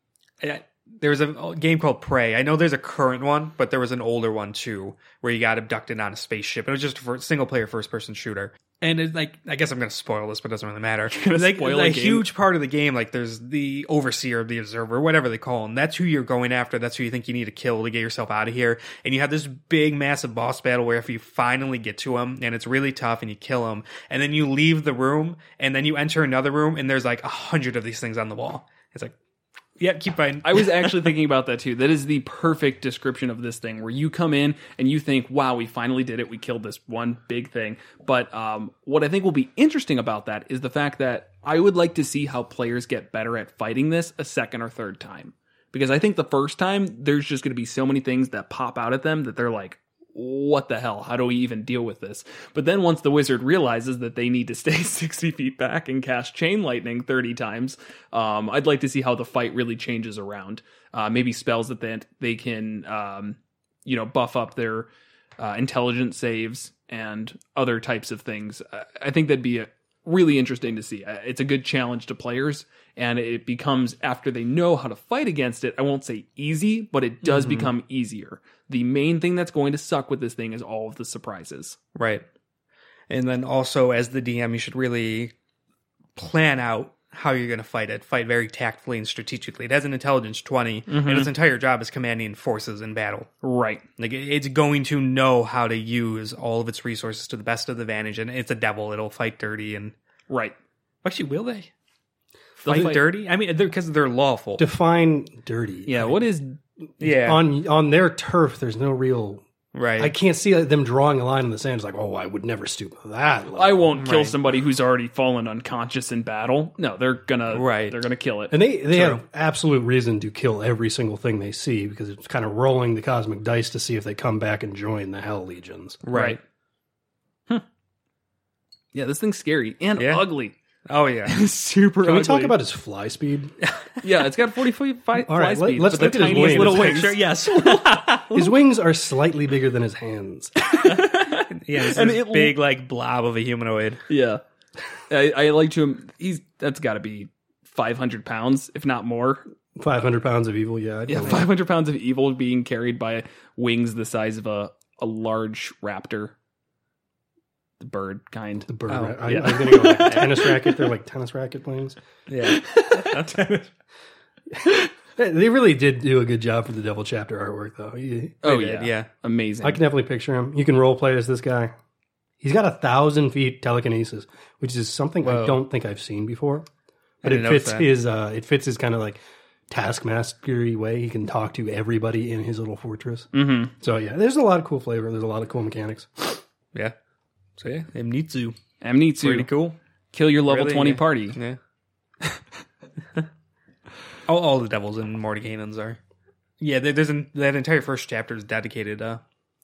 I- there's a game called Prey. I know there's a current one, but there was an older one too, where you got abducted on a spaceship. It was just a single player first person shooter. And it, like, I guess I'm gonna spoil this, but it doesn't really matter. gonna like, spoil a a game? huge part of the game, like, there's the overseer of the observer, whatever they call him. That's who you're going after. That's who you think you need to kill to get yourself out of here. And you have this big, massive boss battle where if you finally get to him, and it's really tough, and you kill him, and then you leave the room, and then you enter another room, and there's like a hundred of these things on the wall. It's like, yeah, keep fighting. I was actually thinking about that too. That is the perfect description of this thing, where you come in and you think, "Wow, we finally did it. We killed this one big thing." But um, what I think will be interesting about that is the fact that I would like to see how players get better at fighting this a second or third time, because I think the first time there's just going to be so many things that pop out at them that they're like. What the hell? How do we even deal with this? But then once the wizard realizes that they need to stay 60 feet back and cast chain lightning 30 times, um, I'd like to see how the fight really changes around. Uh, maybe spells that they, they can, um, you know, buff up their uh, intelligence saves and other types of things. I, I think that'd be a, really interesting to see. Uh, It's a good challenge to players, and it becomes after they know how to fight against it. I won't say easy, but it does Mm-hmm. become easier. The main thing that's going to suck with this thing is all of the surprises. Right. And then also as the DM, you should really plan out how you're going to fight it. Fight very tactfully and strategically. It has an intelligence 20, and its entire job is commanding forces in battle. Right. Like it- it's going to know how to use all of its resources to the best of the advantage and it's a devil. It'll fight dirty and Right. actually will they? They'll Fight fight- dirty? I mean, they're because they're lawful. define dirty. Yeah. What is yeah. On on their turf, there's no real. right. I can't see them drawing a line in the sand. It's like, oh, I would never stoop to that. Level. I won't kill Right. somebody who's already fallen unconscious in battle. No, they're gonna Right. they're gonna kill it. And they they have absolute reason to kill every single thing they see because it's kind of rolling the cosmic dice to see if they come back and join the Hell Legions. right. Yeah, this thing's scary and Yeah. ugly. Oh yeah. Super Can ugly. we talk about its fly speed? Yeah, it's got 45 fly, All right, fly let- speed. let's but look the at his tiniest wings. little wings. Picture, yes. Oh. His wings are slightly bigger than his hands. yeah. This And is it- big like blob of a humanoid. Yeah. I, I like to him. He's that's got to be 500 pounds, if not more. Five hundred pounds of evil. Yeah, I'd Yeah, go with 500 pounds of evil being carried by wings the size of a, a large raptor, the bird kind. the bird. Oh, ra- I, yeah. I'm gonna go like tennis racket. They're like tennis racket wings. Yeah. They- They really did do a good job for the Devil Chapter artwork, though. He- Oh They did, yeah, Yeah. amazing. I can definitely picture him. You can role play as this guy. He's got a thousand feet telekinesis, which is something Whoa. I don't think I've seen before. But didn't it notice fits that. his. Uh, it fits his kind of like taskmastery way. He can talk to everybody in his little fortress. Mm-hmm. Mhm. So yeah, there's a lot of cool flavor. There's a lot of cool mechanics. Yeah. So yeah, Mnitsu. Amnitsu, Pretty cool. kill your level Really, 20 yeah. party. Yeah. all, all the devils and Mordecai-nans are. Yeah, there- there's an, that entire first chapter is dedicated uh,